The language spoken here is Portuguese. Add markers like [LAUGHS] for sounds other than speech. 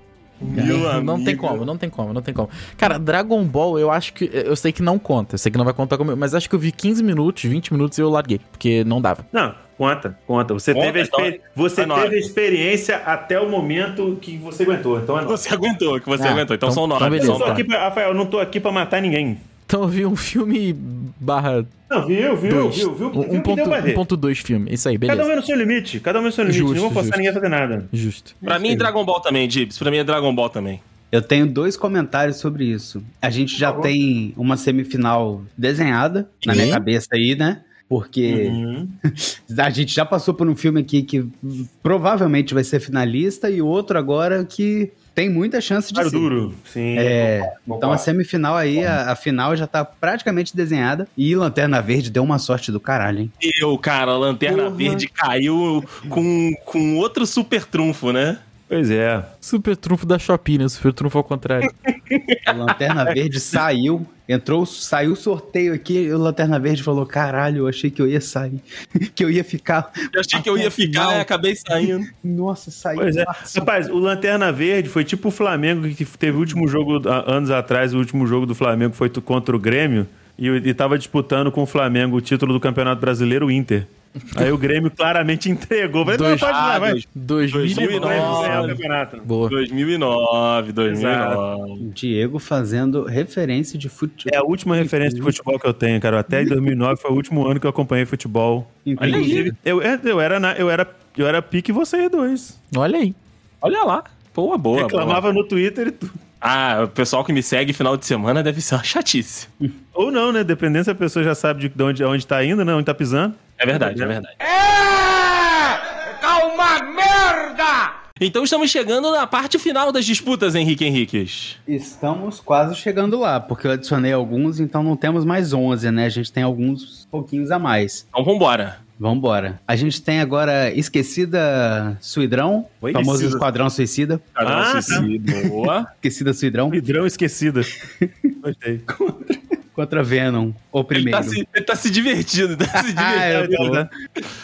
Não, não tem como, não tem como, não tem como. Cara, Dragon Ball, eu acho que. Eu sei que não conta, eu sei que não vai contar comigo, mas acho que eu vi 15 minutos, 20 minutos e eu larguei, porque não dava. Não, conta, conta. Você Conta, teve, a então. experi- você É nóis. teve a experiência até o momento que você aguentou. Então é nóis. Você aguentou, que você Ah, aguentou. Então, então- são então nove. beleza. Eu são tô nove. aqui pra, Rafael, eu não tô aqui pra matar ninguém. Então eu vi um filme barra Não, viu, viu, 2. viu, viu. viu Um o que deu pra ver. 1.2 filme. Isso aí, Cada um beleza. é no seu limite, cada um é no seu limite. Justo, não vou forçar justo. ninguém a fazer nada. Justo. Pra mim, Dragon Ball também, Dibs. Pra mim é Dragon Ball também. Eu tenho dois comentários sobre isso. A gente já tem uma semifinal desenhada na Sim. minha cabeça aí, né? Porque Uhum. a gente já passou por um filme aqui que provavelmente vai ser finalista e outro agora que tem muita chance de Claro, ser. duro. Sim. É, Vamos então a lá. semifinal aí, a, a final já tá praticamente desenhada. E Lanterna Verde deu uma sorte do caralho, hein? Eu, cara, a Lanterna Verde caiu com, com outro super trunfo, né? Pois é. Super trunfo da Shopee, né? Super trunfo ao contrário. A Lanterna [LAUGHS] Verde saiu, entrou, saiu o sorteio aqui e o Lanterna Verde falou: caralho, eu achei que eu ia sair, [LAUGHS] que eu ia ficar. [LAUGHS] Eu achei que eu ia ficar, né? [LAUGHS] acabei saindo. Nossa, saiu. Pois é. Nossa. Rapaz, o Lanterna Verde foi tipo o Flamengo que teve o último jogo há anos atrás, o último jogo do Flamengo foi tu- contra o Grêmio e, o- e tava disputando com o Flamengo o título do Campeonato Brasileiro, o Inter. Aí o Grêmio claramente [LAUGHS] entregou. Falei, não, Dois- pode ir lá, Ah, vai. dois- Só pro Grêmio ganhar 2009. o campeonato. Boa. 2009, 2009. Diego fazendo referência de futebol. É a última referência de futebol que eu tenho, cara. Até 2009 foi o último ano que eu acompanhei futebol. Entendi. Inclusive, eu, é, eu era na- eu era eu era pique vocês dois. Olha aí. Olha lá. Boa, boa. boa. Reclamava no Twitter e tudo. Ah, o pessoal que me segue final de semana deve ser uma chatice. Ou não, né? Dependendo se a pessoa já sabe de onde, onde tá indo, né? Onde tá pisando. É verdade, é verdade. Então estamos chegando na parte final das disputas, Henrique Henriques. Estamos quase chegando lá, porque eu adicionei alguns, então não temos mais 11, né? A gente tem alguns pouquinhos a mais. Então vambora. Vambora. A gente tem agora Esquecida Suidrão, Oi, famoso Esquecida. Esquadrão Suicida. Ah, [LAUGHS] tá. Suicida, Boa. Esquecida Suidrão Vidrão esquecida. Gostei. contra Venom, o Ele primeiro. tá, assim. se, ele tá se divertindo, ele tá se [LAUGHS] Ah, eu divertindo. É, tô. né?